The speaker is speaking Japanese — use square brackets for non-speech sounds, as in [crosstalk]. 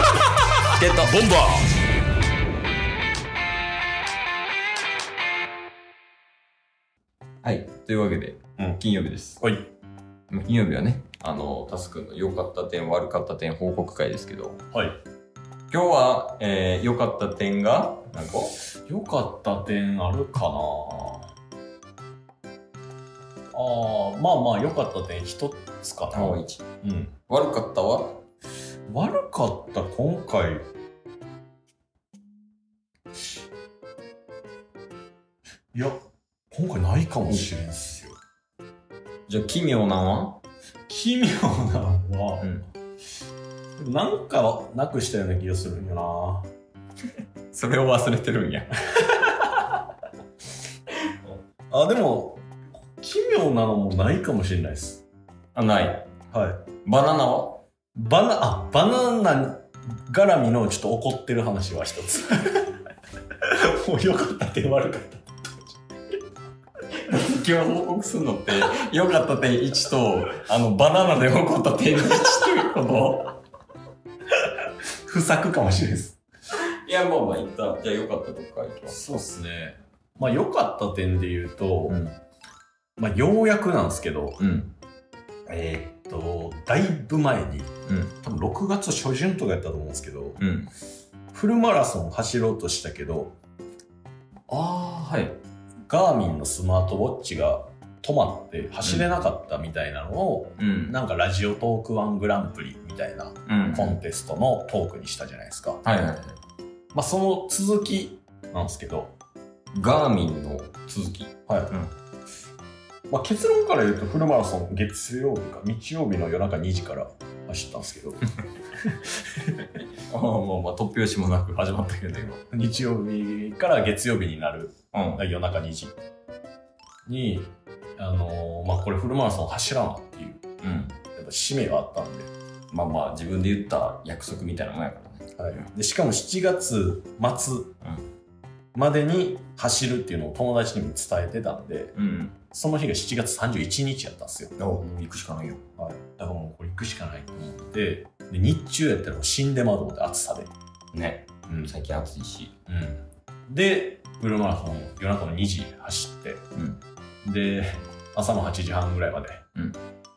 チケットボンバーはいというわけで、うん金曜日ですはいまあ金曜日はねあのタスクの良かった点悪かった点報告会ですけどはい今日は良、えー良かった点が何個良かった点あるかなあーまあまあ良かった点一つかな、青一うん、悪かったは悪かった今回いや今回ないかもしれんっすよじゃあ奇妙なんは奇妙なのは、うんでもなんかなくしたような気がするんよそれを忘れてるんやなあでも奇妙なのもないかもしれないですあないはいバナナはバナ、あ、バナナ絡みのちょっと怒ってる話は一 [laughs] つ。もう良かった点悪かった。今日報告するの [laughs] って良かった点1とあのバナナで起こった点1ということ不作かもしれないです。いやまあまあいったじゃあ良かったとこからいきますそうですね。まあ良かった点で言うと、んまあようやくなんですけど、うんえーっと、だいぶ前に、うん多分6月初旬とかやったと思うんですけど、うんフルマラソン走ろうとしたけど、ああはいガーミンのスマートウォッチが止まって走れなかったみたいなのを、うんなんかラジオトークワングランプリみたいなうんコンテストのトークにしたじゃないですか。はいはいはいまあ、その続きなんですけど、ガーミンの続きはいんまあ、結論から言うとフルマラソン月曜日か日曜日の夜中2時から走ったんですけどああまあまあ突拍子もなく始まったけど今日曜日から月曜日になるうん夜中2時に、あのーまあ、これフルマラソン走らなっていううんやっぱ使命があったんで,、まあまあ自分で言った約束みたいなもんやからねはい、でしかも7月末までに走るっていうのを友達にも伝えてたんでうんその日が7月31日やったんですよおもう行くしかないよはい、だからもうこれ行くしかないと思ってで日中やったらもう死んでまうと思って暑さで、ねうん最近暑いしでフルマラソン夜中の2時走って、で朝の8時半ぐらいまで、うん